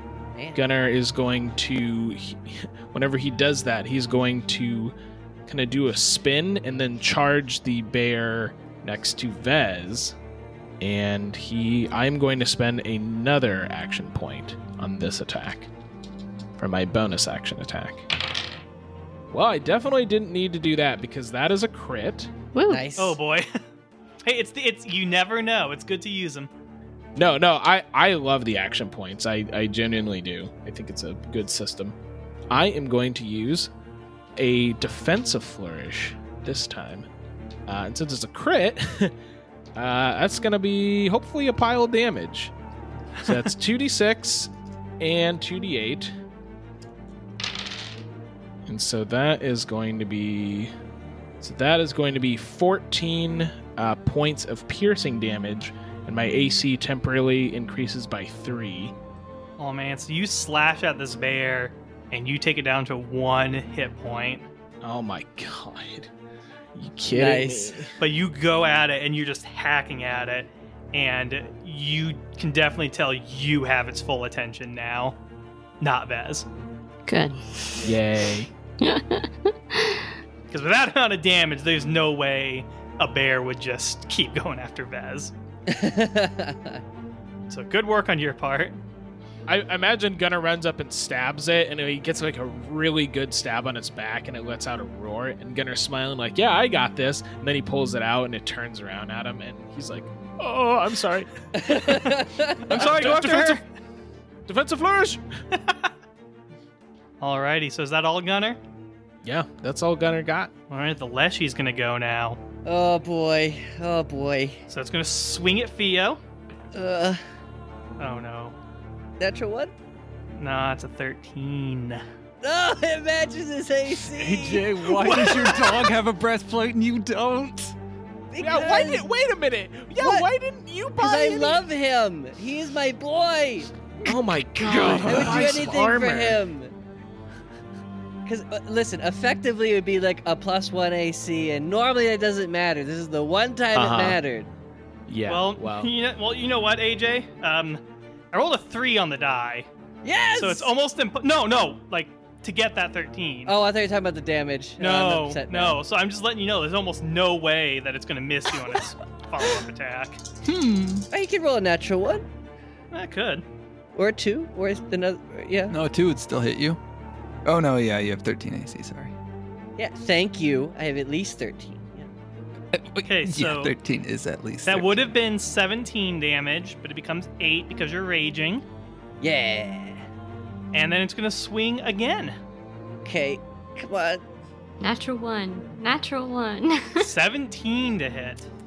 Man. Gunnar is going to, he- whenever he does that, he's going to kind of do a spin and then charge the bear next to Vez. And he, I'm going to spend another action point on this attack for my bonus action attack. Well, I definitely didn't need to do that because that is a crit. Woo. Nice. Oh boy. hey, it's the it's you never know. It's good to use them. No, no, I, I love the action points. I, I genuinely do. I think it's a good system. I am going to use a defensive flourish this time. Uh, and since it's a crit, uh, that's going to be hopefully a pile of damage. So that's 2d6 and 2d8. And so that is going to be. So that is going to be 14 uh, points of piercing damage and my AC temporarily increases by three. Oh man, so you slash at this bear and you take it down to one hit point, Oh my god! You kidding Nice. me? but you go at it and you're just hacking at it, and you can definitely tell you have its full attention now. Not Vez. Good. Yay! Because with that amount of damage, there's no way a bear would just keep going after Vez. So good work on your part. I I imagine Gunnar runs up and stabs it, and he gets like a really good stab on its back, and it lets out a roar. And Gunnar's smiling like, "Yeah, I got this." And then he pulls it out, and it turns around at him, and he's like, "Oh, I'm sorry. I'm sorry, go after her. Defensive flourish." Alrighty, so is that all, Gunner? Yeah, that's all Gunnar got. Alright, the Leshy's gonna go now. oh boy. Oh boy. So it's gonna swing at Theo. Uh, Oh no. natural one? Nah, it's a 13. No, Oh, it matches his AC. AJ, why does your dog have a breastplate and you don't? Because, wait a minute? Yeah, What? why didn't you because I love him. He is my boy. Oh my god! I would do nice anything armor. for him. Because uh, listen, effectively it would be like a plus one AC, and normally that doesn't matter. This is the one time Uh-huh. it mattered. Yeah. well, wow. you know, well, you know what, AJ? Um, I rolled a three on the die, Yes. so it's almost imp- no, no, like to get that 13. Oh, I thought you were talking about the damage. Oh, I'm no, upset now. no. So I'm just letting you know there's almost no way that it's going to miss you on its follow up attack. Hmm. Oh, you could roll a natural one I could. or a two or another. Yeah. No, two would still hit you. Uh, Oh no, yeah, you have 13 AC. Sorry. Yeah. Thank you. I have at least 13. Yeah. Okay, so- yeah, 13 is at least. That 13. would have been 17 damage, but it becomes 8 because you're raging. Yeah. And then it's going to swing again. Okay. Come on. Natural one. Natural one. 17 to hit.